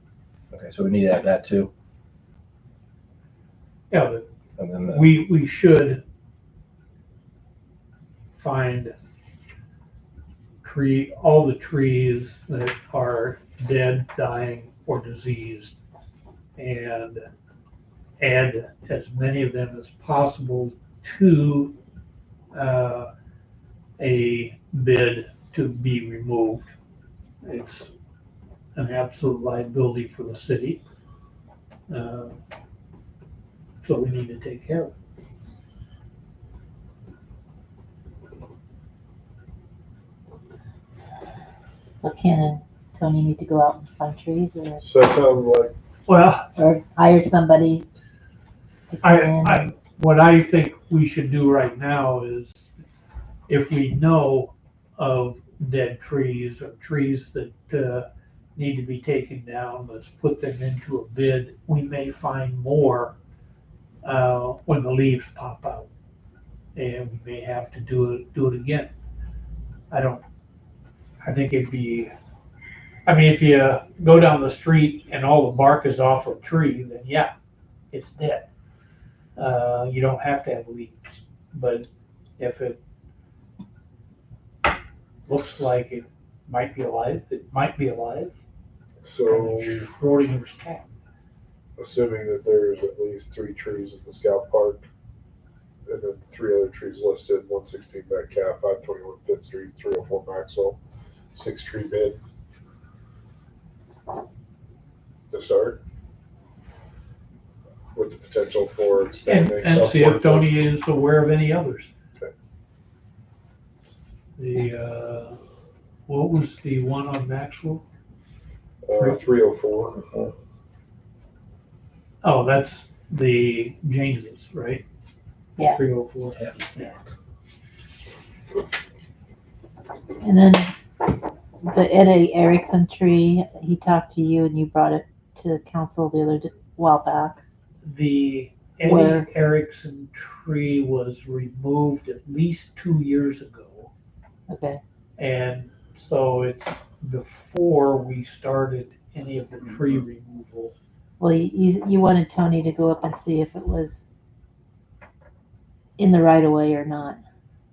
Okay, so we need to add that too, Yeah, but and then the, we, we should find tree, all the trees that are dead, dying, or diseased, and add as many of them as possible to uh, a bid to be removed. It's an absolute liability for the city. Uh, So we need to take care of it. So Ken and Tony need to go out and find trees or, So that sounds like, Well, or hire somebody to I, come in. I, what I think we should do right now is if we know of dead trees or trees that, uh, need to be taken down, let's put them into a bid. We may find more, uh, when the leaves pop out. And we may have to do it, do it again. I don't, I think it'd be, I mean, if you go down the street and all the bark is off a tree, then yeah, it's dead uh, you don't have to have leaves. But if it looks like it might be alive, it might be alive. so Schrodinger's cat. assuming that there's at least three trees in the scout park and then three other trees listed, one sixteen Metcalf, five twenty-one Fifth Street, three oh four Maxwell, six tree bid. To start. With the potential for And, expanding. and see if upwards of- Tony is aware of any others. Okay. The, uh, what was the one on Maxwell? Uh, three oh four, Oh, that's the James's, right? Yeah. Three oh four. And then the Eddie Erickson tree, he talked to you and you brought it to council the other d- while back. The Eddie Where? Erickson tree was removed at least two years ago. Okay, And so it's before we started any of the tree removal. well, you- you, you wanted Tony to go up and see if it was in the right of way or not.